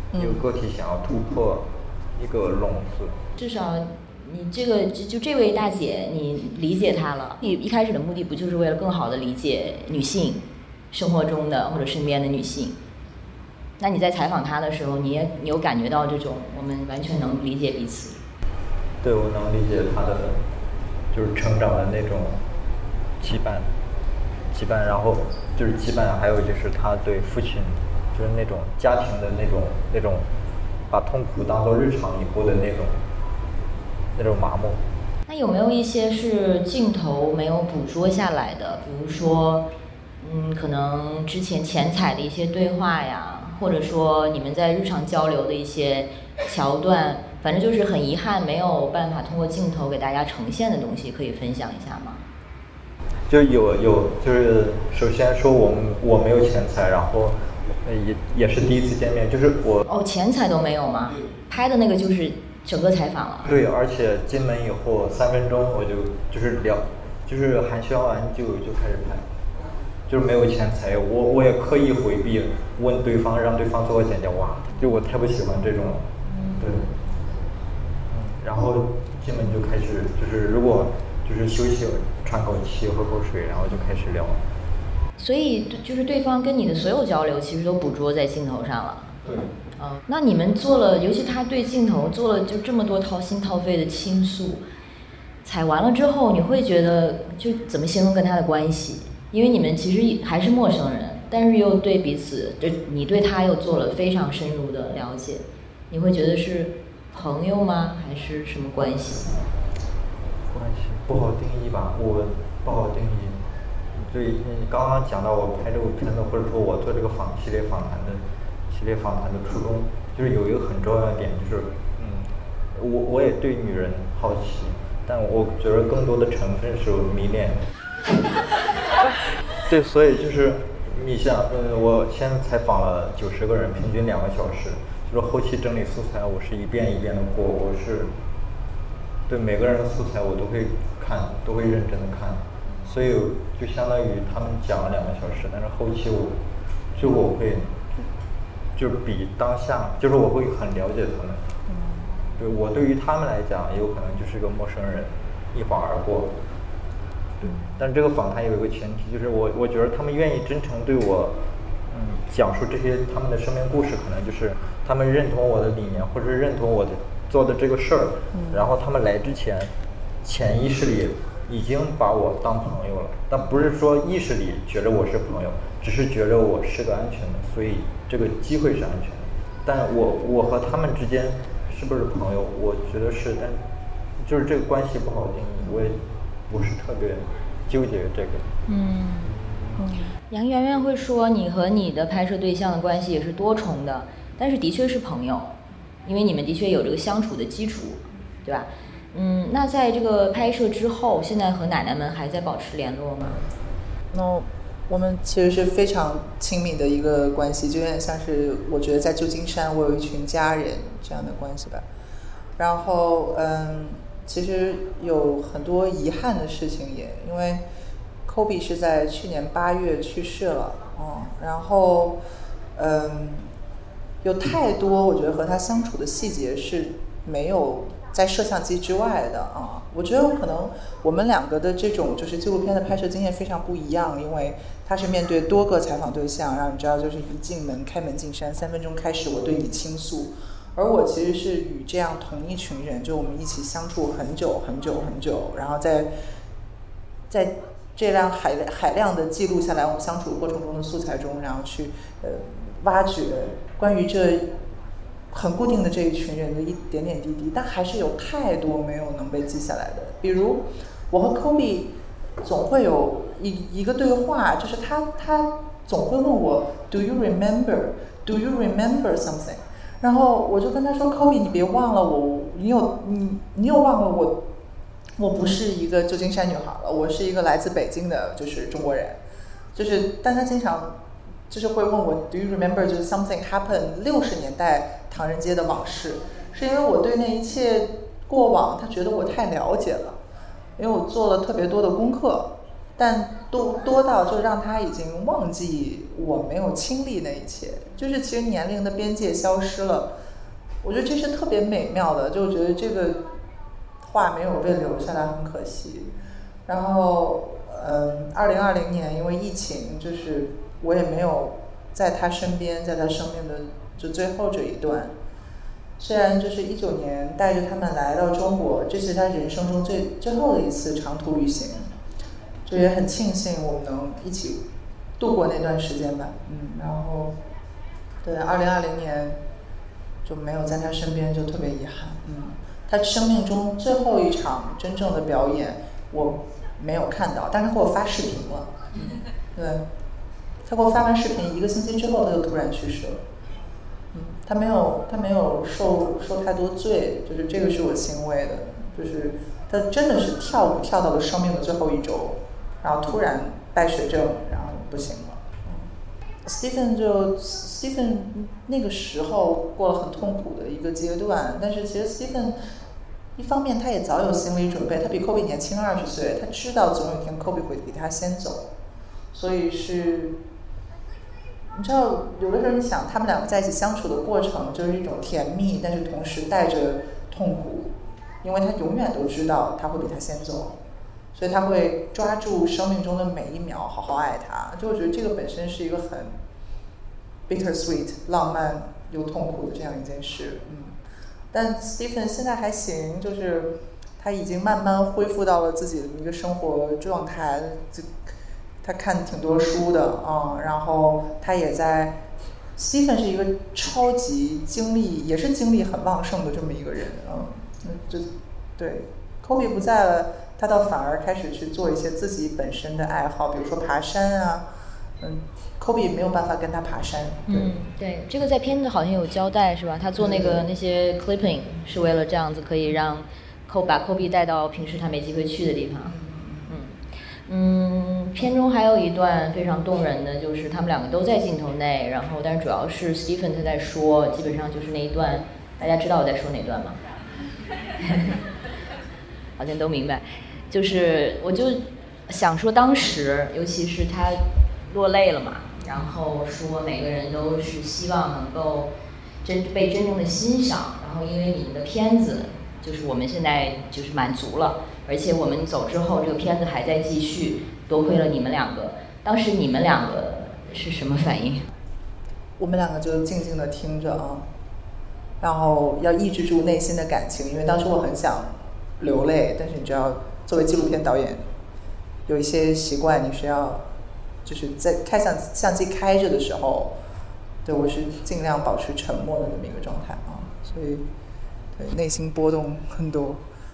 一个个体想要突破一个笼子。至少你这个就就这位大姐，你理解她了。你一开始的目的不就是为了更好的理解女性生活中的或者身边的女性？那你在采访她的时候，你也你有感觉到这种我们完全能理解彼此？对，我能理解她的就是成长的那种。羁绊，羁绊，然后就是羁绊，还有就是他对父亲，就是那种家庭的那种那种，把痛苦当做日常以后的那种那种麻木。那有没有一些是镜头没有捕捉下来的？比如说，嗯，可能之前前彩的一些对话呀，或者说你们在日常交流的一些桥段，反正就是很遗憾没有办法通过镜头给大家呈现的东西，可以分享一下吗？就有有就是首先说我们我没有钱财，然后也也是第一次见面，就是我哦钱财都没有吗？拍的那个就是整个采访了。对，而且进门以后三分钟我就就是聊，就是寒暄完就就开始拍，就是没有钱财，我我也刻意回避问对方，让对方做个简介。哇，就我太不喜欢这种，对，嗯，然后进门就开始就是如果。就是休息，喘口气，喝口水，然后就开始聊。所以，就是对方跟你的所有交流，其实都捕捉在镜头上了。对。嗯，那你们做了，尤其他对镜头做了就这么多掏心掏肺的倾诉，采完了之后，你会觉得就怎么形容跟他的关系？因为你们其实还是陌生人，但是又对彼此，就你对他又做了非常深入的了解，你会觉得是朋友吗？还是什么关系？关系。不好定义吧，我不好定义。对你刚刚讲到我拍这个片子，或者说我做这个访系列访谈的系列访谈的初衷，就是有一个很重要的点，就是嗯，我我也对女人好奇，但我觉得更多的成分是迷恋。对，所以就是你像，呃，我先采访了九十个人，平均两个小时，就是后期整理素材，我是一遍一遍的过，我是对每个人的素材我都会看，都会认真的看，所以就相当于他们讲了两个小时，但是后期我就我会就是比当下，就是我会很了解他们，对我对于他们来讲，也有可能就是个陌生人，一晃而过。对但是这个访谈有一个前提，就是我我觉得他们愿意真诚对我，嗯，讲述这些他们的生命故事，可能就是他们认同我的理念，或者是认同我的做的这个事儿，然后他们来之前，潜意识里已经把我当朋友了，但不是说意识里觉得我是朋友，只是觉得我是个安全的，所以这个机会是安全的。但我我和他们之间是不是朋友？我觉得是，但就是这个关系不好定义，我也。不是特别纠结这个。嗯，杨媛媛会说，你和你的拍摄对象的关系也是多重的，但是的确是朋友，因为你们的确有这个相处的基础，对吧？嗯，那在这个拍摄之后，现在和奶奶们还在保持联络吗？那我们其实是非常亲密的一个关系，就有点像是我觉得在旧金山，我有一群家人这样的关系吧。然后，嗯。其实有很多遗憾的事情，也因为，Kobe 是在去年八月去世了，嗯，然后，嗯，有太多我觉得和他相处的细节是没有在摄像机之外的啊。我觉得可能我们两个的这种就是纪录片的拍摄经验非常不一样，因为他是面对多个采访对象，然后你知道就是一进门开门进山，三分钟开始我对你倾诉。而我其实是与这样同一群人，就我们一起相处很久很久很久，然后在在这辆海海量的记录下来我们相处过程中的素材中，然后去呃挖掘关于这很固定的这一群人的一点点滴滴，但还是有太多没有能被记下来的。比如我和 Kobe 总会有一一个对话，就是他他总会问我 Do you remember? Do you remember something? 然后我就跟他说：“Kobe，你别忘了我，你有你，你又忘了我，我不是一个旧金山女孩了，我是一个来自北京的，就是中国人。就是，但他经常就是会问我，Do you remember 就是 something happened 六十年代唐人街的往事？是因为我对那一切过往，他觉得我太了解了，因为我做了特别多的功课。”但多多到就让他已经忘记我没有亲历那一切，就是其实年龄的边界消失了，我觉得这是特别美妙的，就我觉得这个话没有被留下来很可惜。然后，嗯，二零二零年因为疫情，就是我也没有在他身边，在他生命的就最后这一段。虽然就是一九年带着他们来到中国，这是他人生中最最后的一次长途旅行。就也很庆幸我们能一起度过那段时间吧，嗯，然后对，二零二零年就没有在他身边，就特别遗憾，嗯，他生命中最后一场真正的表演我没有看到，但是给我发视频了，嗯，对，他给我发完视频一个星期之后他就突然去世了，嗯，他没有他没有受受太多罪，就是这个是我欣慰的，就是他真的是跳舞跳到了生命的最后一周。然后突然败血症，然后不行了。嗯 Stephen 就 Stephen 那个时候过了很痛苦的一个阶段，但是其实 Stephen 一方面他也早有心理准备，他比 Kobe 年轻二十岁，他知道总有一天 Kobe 会比他先走，所以是，你知道有的时候你想他们两个在一起相处的过程就是一种甜蜜，但是同时带着痛苦，因为他永远都知道他会比他先走。所以他会抓住生命中的每一秒，好好爱他。就我觉得这个本身是一个很 bitter sweet、浪漫又痛苦的这样一件事。嗯，但 Stephen 现在还行，就是他已经慢慢恢复到了自己的一个生活状态。就他看挺多书的嗯，然后他也在。Stephen 是一个超级精力，也是精力很旺盛的这么一个人。嗯，那就对，Kobe 不在了。他倒反而开始去做一些自己本身的爱好，比如说爬山啊，嗯，Kobe 没有办法跟他爬山。嗯，对，这个在片子好像有交代是吧？他做那个那些 clipping 是为了这样子可以让 Kobe 把 Kobe 带到平时他没机会去的地方。嗯嗯，片中还有一段非常动人的，就是他们两个都在镜头内，然后但是主要是 Stephen 他在说，基本上就是那一段，大家知道我在说哪段吗？好像都明白，就是我就想说当时，尤其是他落泪了嘛，然后说每个人都是希望能够真被真正的欣赏，然后因为你们的片子，就是我们现在就是满足了，而且我们走之后，这个片子还在继续，多亏了你们两个。当时你们两个是什么反应？我们两个就静静的听着啊，然后要抑制住内心的感情，因为当时我很想流泪，但是你知道，作为纪录片导演，有一些习惯你是要，就是在开相相机开着的时候，对我是尽量保持沉默的那么一个状态啊，所以对内心波动很多。